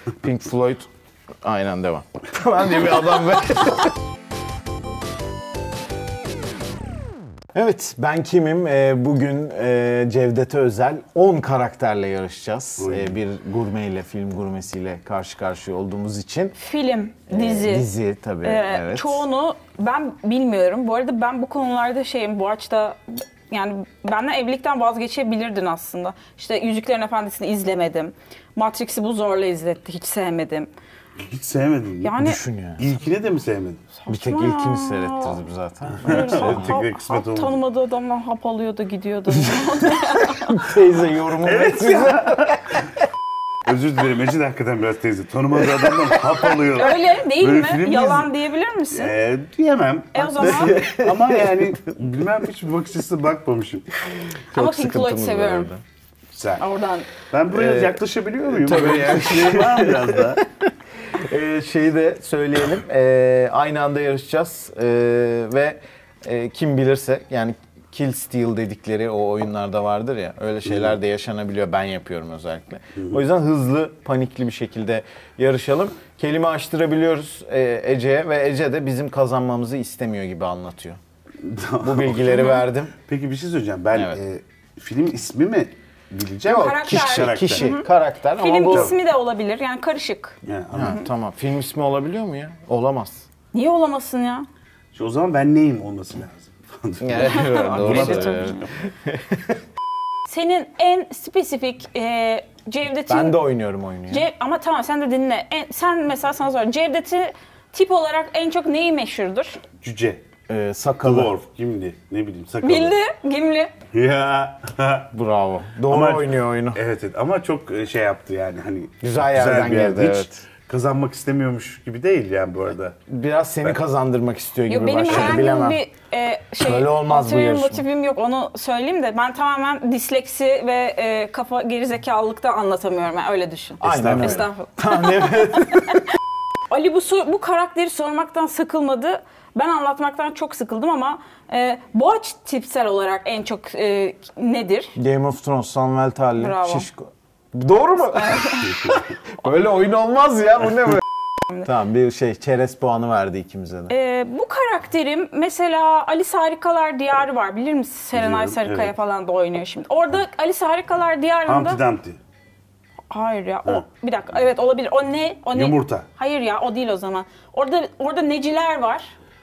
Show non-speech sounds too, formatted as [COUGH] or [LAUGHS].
Pink Floyd. Aynen devam. [LAUGHS] Falan diye bir adam var. [LAUGHS] Evet, ben kimim? Ee, bugün e, Cevdet'e özel 10 karakterle yarışacağız. Buyurun. Ee, bir gurmeyle, film gurmesiyle karşı karşıya olduğumuz için. Film, Ee, dizi. Dizi tabii, Ee, evet. Çoğunu ben bilmiyorum. Bu arada ben bu konularda şeyim, bu açta yani benden evlilikten vazgeçebilirdin aslında. İşte Yüzüklerin Efendisi'ni izlemedim. Matrix'i bu zorla izletti. Hiç sevmedim. Hiç sevmedin mi? Yani Düşün ya. İlkine de mi sevmedin? Bir tek Saçma ilkini ya. seyrettirdim Şey, zaten. [LAUGHS] hap, tek bir hap, kısmet hap olmadı. tanımadığı adamdan hap [LAUGHS] alıyordu gidiyordu. Teyze yorumu evet. Özür dilerim Ecin hakikaten biraz teyze. Tanımadığı adamdan hap alıyor. Öyle değil Böyle mi? film mi Yalan izle- diyebilir misin? Ee, diyemem. E o zaman [LAUGHS] Ama yani bilmem hiç bir bakış açısı bakmamışım. ama Pink Floyd seviyorum. Güzel. Oradan Ben buraya Ee, yaklaşabiliyor muyum? tabii yani. Şey var mı biraz [LAUGHS] da. Ee, şeyi de söyleyelim. Ee, aynı anda yarışacağız Ee, ve e, kim bilirse yani Kill Steal dedikleri o oyunlarda vardır ya öyle şeyler de yaşanabiliyor ben yapıyorum özellikle. O yüzden hızlı panikli bir şekilde yarışalım. Kelime açtırabiliyoruz e, Ece'ye ve Ece de bizim kazanmamızı istemiyor gibi anlatıyor. Bu bilgileri verdim. Peki bir şey söyleyeceğim. Ben Evet. e, film ismi mi bileceğim? Yok, Karakter. kişi, Karakter. kişi, karakter ama film bu... ismi de olabilir. Yani karışık. Yani, Ha, anladım. tamam. Film ismi olabiliyor mu ya? [LAUGHS] Olamaz. Niye olamasın ya? İşte o [LAUGHS] zaman ben neyim olması lazım. Evet, Buna- söylüyorum. senin en spesifik e, Cevdet'in... Ben de oynuyorum oyunu. ya. Ce- ama tamam sen de dinle. En- sen mesela sana sor. Cevdet'i tip olarak en çok neyi meşhurdur? Cüce, Ee, sakalı. dwarf, gimli, ne bileyim sakalı. Bildi, Gimli. [LAUGHS] Ya. Bravo. Doğru Ama- oynuyor oyunu. evet evet ama çok e, şey yaptı yani hani. Güzel yerden bir geldi, yerde. Hiç evet. kazanmak istemiyormuş gibi değil yani bu arada. Biraz seni kazandırmak istiyor gibi Yok, benim başladı. herhangi Bilemem. bir e, şey, Öyle olmaz bu otomobil yarışma. motifim yok onu söyleyeyim de ben tamamen disleksi ve e, kafa gerizekalılıkta anlatamıyorum. Yani öyle düşün. Aynen öyle. Estağfurullah. Estağfurullah. [LAUGHS] Tamam, evet. [LAUGHS] Ali bu sor- bu karakteri sormaktan sıkılmadı. Ben anlatmaktan çok sıkıldım ama e, Boğaç tipsel olarak en çok e, nedir? Game of Thrones, Samuel Tarly, Bravo. Şişko. Doğru mu? [LAUGHS] Böyle oyun olmaz ya. Bu ne [LAUGHS] böyle? tamam bir şey çerez puanı verdi ikimize de. E, bu karakterim mesela Alice Harikalar Diyarı var. Bilir misin? Serenay Biliyorum, Sarıkaya evet. falan da oynuyor şimdi. Orada Alice Harikalar Diyarı'nda... Humpty Dumpty. Hayır ya. O Ha. bir dakika. Evet olabilir. O ne? O ne? Yumurta. Hayır ya o değil o zaman. Orada orada neciler var.